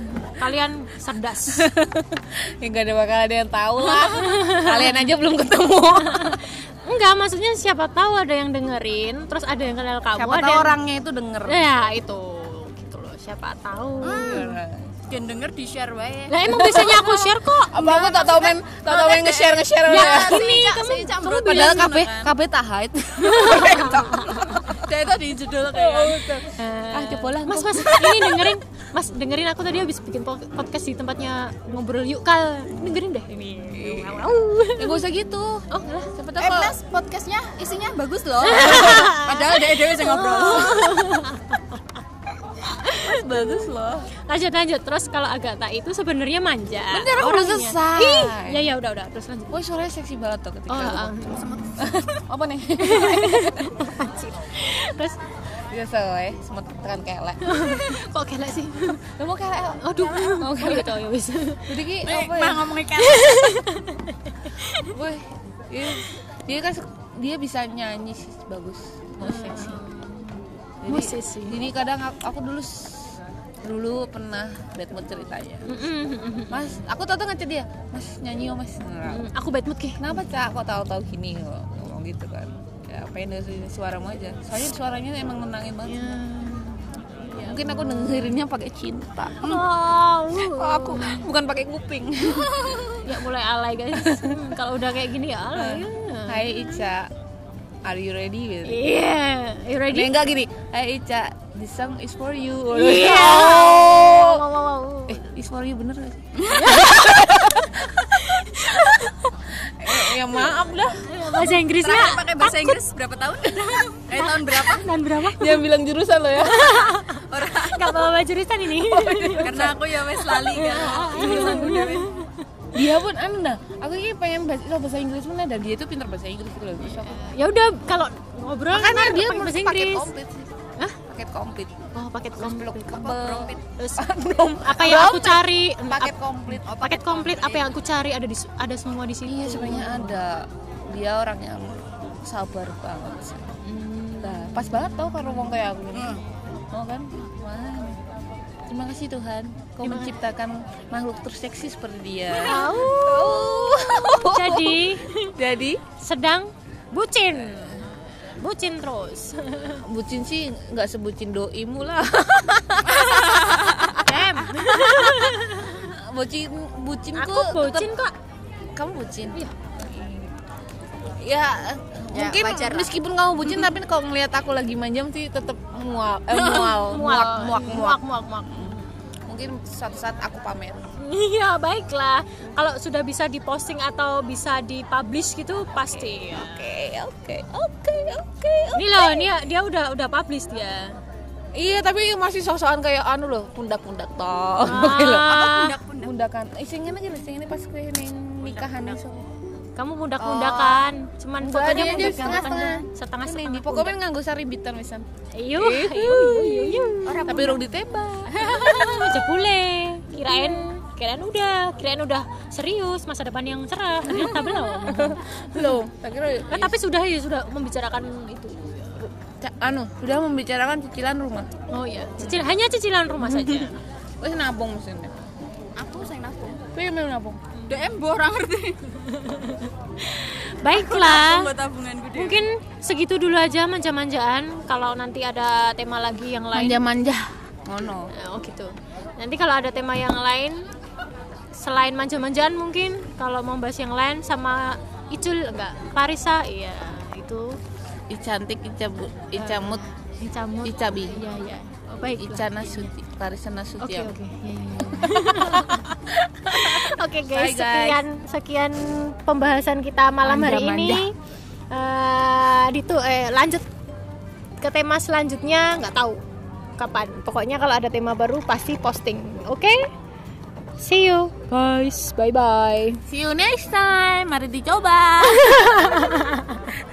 Kalian cerdas. Ya nggak ada bakal ada yang tahu lah. Kalian aja belum ketemu. Enggak maksudnya siapa tahu ada yang dengerin terus ada yang kenal kamu siapa ada tahu yang... orangnya itu denger. Ya itu. Gitu loh siapa tahu. Dan denger di share wae. Lah emang biasanya aku share kok? Apa aku tak tahu main tak tahu main nge-share nge-share ya ya. ini kamu kamu menurut padahal kafe kafe tahait Dia itu di judul kayak ah coba lah Mas, mas, ini dengerin, mas dengerin aku tadi habis bikin po- podcast di tempatnya ngobrol yuk kal, dengerin deh. Ini. ya gak usah gitu. Oh, lah. siapa tahu Eh podcastnya isinya bagus loh. Padahal dia dia bisa ngobrol bagus loh lanjut lanjut. Terus kalau Agatha itu sebenarnya manja. Bentar, aku udah orangnya. selesai. Ih, ya ya udah udah terus lanjut. Woi suaranya seksi banget tuh ketika Oh, ah. apa nih terus biasa weh semut tekan kelek kok kelek sih? lu mau kelek Aduh, oh gitu ya wis. jadi ki apa ya mah ngomongin kayak Woi, dia, dia kan dia bisa nyanyi sih bagus, mau seksi. Jadi, Musisi. Jadi kadang aku, aku dulu dulu pernah bad mood ceritanya. Mas, aku tahu tuh ngechat dia, Mas nyanyi yuk Mas. Nah, Aku bad mood ki. Kenapa cak? Kok tahu-tahu gini kok ngomong gitu kan? Ya pengen dengerin suaramu aja. Soalnya suaranya emang menangin banget. Ya. Mungkin aku dengerinnya pakai cinta. Oh, Oh, aku bukan pakai kuping. ya mulai alay guys. Hmm, Kalau udah kayak gini ya alay. Hai Ica, are you ready? Iya, you Nah, ready? enggak gini. Hai Ica, this song is for you. Iya. Oh. Wow, wow, wow. Eh, is for you bener gak sih? ya maaf dah. Bahasa Inggrisnya Terakhir pakai bahasa Inggris berapa tahun? Eh tahun berapa? dan berapa? Jangan bilang jurusan lo ya. Orang Gak bawa jurusan ini. karena aku ya wes lali kan. Wes. dia pun anu dah. Aku ini pengen bahasa, bahasa Inggris mana dan dia tuh pintar bahasa Inggris gitu loh. Terus aku ya udah kalau ngobrol kan dia pakai bahasa Inggris. komplit sih. Hah? Paket komplit. Oh, paket komplit. Belum. apa yang aku cari? Paket komplit. paket komplit apa yang aku cari ada di ada semua di sini. Iya sebenarnya ada. Dia orang yang sabar banget sih. Nah, pas banget tau kalau ngomong kayak aku gini. Oh kan? Wah. Terima kasih Tuhan, Kau menciptakan makhluk terseksi seperti dia. Jadi Jadi sedang bucin. Bucin terus. bucin sih nggak sebucin doimu lah. Dem, bucin bucinku aku bucin kok. Kamu bucin? Iya. Ya, Ya, mungkin wajar lah. meskipun kamu bucin tapi kalau ngelihat aku lagi manjam sih tetap mual, eh, mual, muak, Mual. muak, muak. muak, muak, muak. Mungkin suatu saat aku pamer. Iya baiklah. Kalau sudah bisa diposting atau bisa dipublish gitu pasti. Oke, oke, oke, oke. Ini loh, dia dia udah udah publish dia. Iya, tapi masih sosokan kayak anu loh, pundak-pundak toh. Ah. Pundak-pundak. Pundakan. Isengin aja lah, isengin pas kue neng nikahan iso. Kamu pundak-pundakan, cuman Enggak, fotonya pundak setengah Ini setengah. di pokoknya nganggo saribitan wisan. Iyo, iyo, iyo, iyo. Tapi rong ditembak. Jebule, kirain kirain udah, kirain udah serius masa depan yang cerah. Ternyata belum. Belum. Nah, tapi sudah ya sudah membicarakan itu. Anu, sudah membicarakan cicilan rumah. Oh ya, cicil hanya cicilan rumah saja. Wes nabung mesinnya. Aku sayang nabung. Tapi yang mau nabung. DM bo orang ngerti baiklah buat tabunganku deh mungkin segitu dulu aja manja-manjaan kalau nanti ada tema lagi yang lain manja-manja ngono Eh, oh gitu nanti kalau ada tema yang lain selain manja-manjaan mungkin kalau mau bahas yang lain sama Icul enggak Parisa iya itu i cantik ica bu ica mut Icamut ica bi iya iya oh, baik ica nasuti Parisa Oke Nasution oke. Iya, iya, iya. Oke guys, Bye, guys. sekian sekian pembahasan kita malam hari Manja-manja. ini. Eh ditu eh lanjut ke tema selanjutnya nggak tahu kapan. Pokoknya kalau ada tema baru pasti posting. Oke? See you guys. Bye bye. see you next time mari dicoba